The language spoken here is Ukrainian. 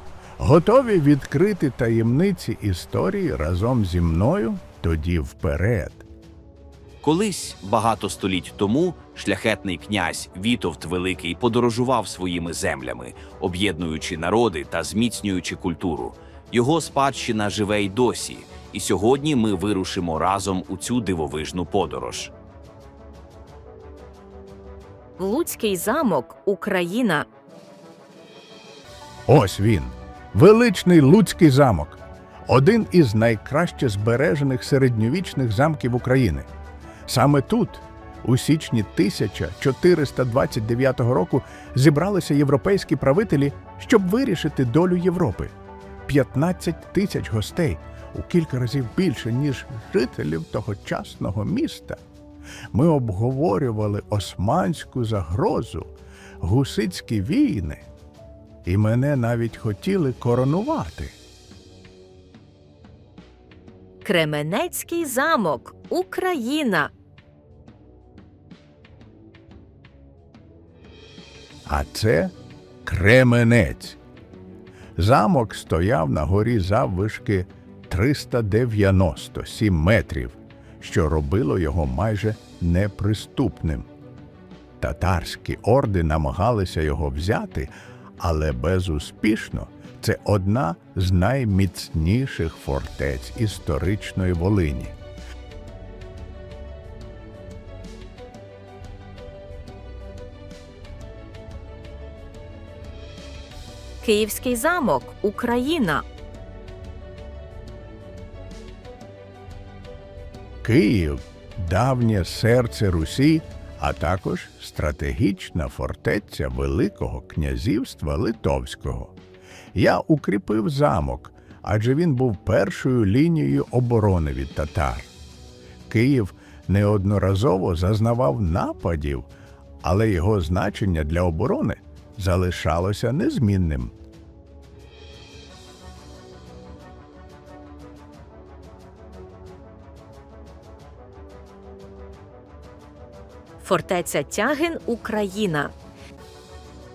Готові відкрити таємниці історії разом зі мною тоді вперед. Колись багато століть тому шляхетний князь Вітовт Великий подорожував своїми землями, об'єднуючи народи та зміцнюючи культуру. Його спадщина живе й досі, і сьогодні ми вирушимо разом у цю дивовижну подорож. Луцький замок, Україна. Ось він, величний Луцький замок, один із найкраще збережених середньовічних замків України. Саме тут, у січні 1429 року, зібралися європейські правителі, щоб вирішити долю Європи. 15 тисяч гостей у кілька разів більше, ніж жителів тогочасного міста. Ми обговорювали османську загрозу, гусицькі війни, і мене навіть хотіли коронувати. Кременецький замок, Україна. А це Кременець. Замок стояв на горі заввишки 397 метрів, що робило його майже неприступним. Татарські орди намагалися його взяти, але безуспішно це одна з найміцніших фортець історичної Волині. Київський замок, Україна. Київ давнє серце Русі, а також стратегічна фортеця Великого князівства Литовського. Я укріпив замок, адже він був першою лінією оборони від татар. Київ неодноразово зазнавав нападів, але його значення для оборони залишалося незмінним. Фортеця Тягин, Україна.